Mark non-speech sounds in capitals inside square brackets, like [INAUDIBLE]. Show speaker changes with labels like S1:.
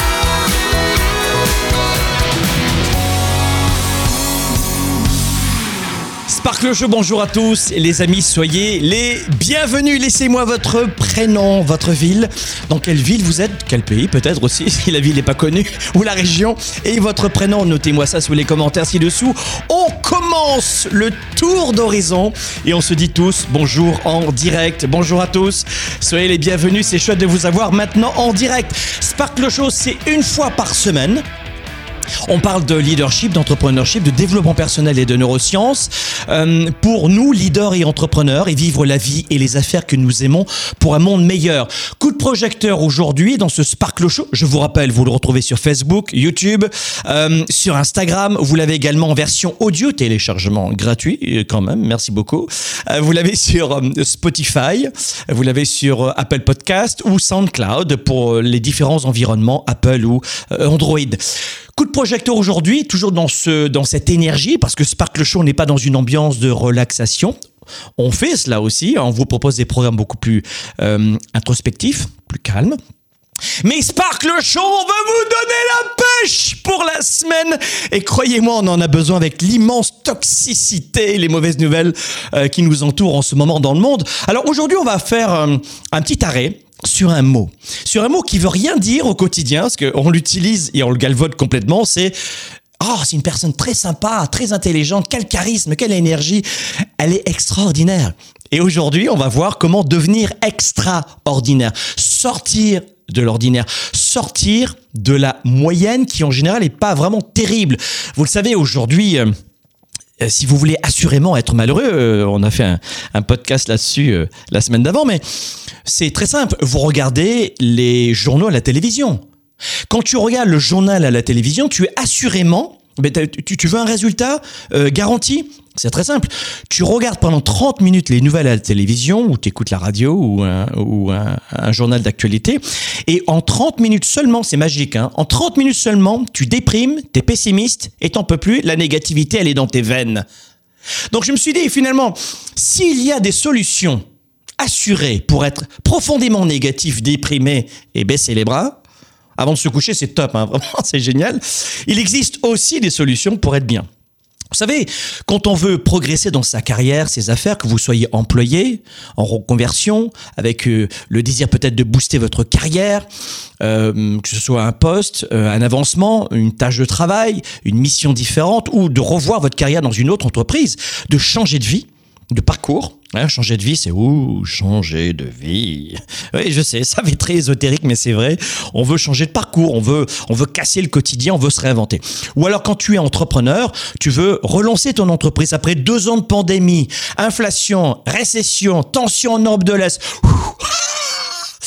S1: Sparkle Show, bonjour à tous. Les amis, soyez les bienvenus. Laissez-moi votre prénom, votre ville. Dans quelle ville vous êtes? Quel pays peut-être aussi, [LAUGHS] si la ville n'est pas connue, [LAUGHS] ou la région. Et votre prénom, notez-moi ça sous les commentaires ci-dessous. On commence le tour d'horizon et on se dit tous bonjour en direct. Bonjour à tous. Soyez les bienvenus. C'est chouette de vous avoir maintenant en direct. Sparkle Show, c'est une fois par semaine. On parle de leadership, d'entrepreneurship, de développement personnel et de neurosciences. Euh, pour nous, leaders et entrepreneurs, et vivre la vie et les affaires que nous aimons pour un monde meilleur. Coup de projecteur aujourd'hui dans ce Sparkle Show. Je vous rappelle, vous le retrouvez sur Facebook, YouTube, euh, sur Instagram. Vous l'avez également en version audio, téléchargement gratuit euh, quand même. Merci beaucoup. Vous l'avez sur Spotify. Vous l'avez sur Apple Podcast ou SoundCloud pour les différents environnements Apple ou Android. De projecteur aujourd'hui, toujours dans, ce, dans cette énergie, parce que Sparkle Show n'est pas dans une ambiance de relaxation. On fait cela aussi, on vous propose des programmes beaucoup plus euh, introspectifs, plus calmes. Mais Sparkle Show, on va vous donner la pêche pour la semaine. Et croyez-moi, on en a besoin avec l'immense toxicité et les mauvaises nouvelles euh, qui nous entourent en ce moment dans le monde. Alors aujourd'hui, on va faire euh, un petit arrêt sur un mot. Sur un mot qui veut rien dire au quotidien, parce qu'on l'utilise et on le galvaude complètement, c'est Oh, c'est une personne très sympa, très intelligente, quel charisme, quelle énergie. Elle est extraordinaire. Et aujourd'hui, on va voir comment devenir extraordinaire. Sortir de l'ordinaire. Sortir de la moyenne qui, en général, n'est pas vraiment terrible. Vous le savez, aujourd'hui, euh, si vous voulez assurément être malheureux, euh, on a fait un, podcast là-dessus euh, la semaine d'avant, mais c'est très simple. Vous regardez les journaux à la télévision. Quand tu regardes le journal à la télévision, tu es assurément... tu, tu veux un résultat euh, garanti? C'est très simple. Tu regardes pendant 30 minutes les nouvelles à la télévision, ou tu écoutes la radio, ou un, ou un, un journal d'actualité, et en 30 minutes seulement, c'est magique, hein, en 30 minutes seulement, tu déprimes, t'es pessimiste, et t'en peux plus, la négativité, elle est dans tes veines. Donc je me suis dit, finalement, s'il y a des solutions assurées pour être profondément négatif, déprimé et baisser les bras, avant de se coucher, c'est top, hein, [LAUGHS] vraiment, c'est génial. Il existe aussi des solutions pour être bien. Vous savez, quand on veut progresser dans sa carrière, ses affaires, que vous soyez employé, en reconversion, avec euh, le désir peut-être de booster votre carrière, euh, que ce soit un poste, euh, un avancement, une tâche de travail, une mission différente, ou de revoir votre carrière dans une autre entreprise, de changer de vie, de parcours. Hein, changer de vie, c'est ouh, changer de vie? Oui, je sais, ça fait très ésotérique, mais c'est vrai. On veut changer de parcours, on veut, on veut casser le quotidien, on veut se réinventer. Ou alors quand tu es entrepreneur, tu veux relancer ton entreprise après deux ans de pandémie, inflation, récession, tension en Europe de l'Est.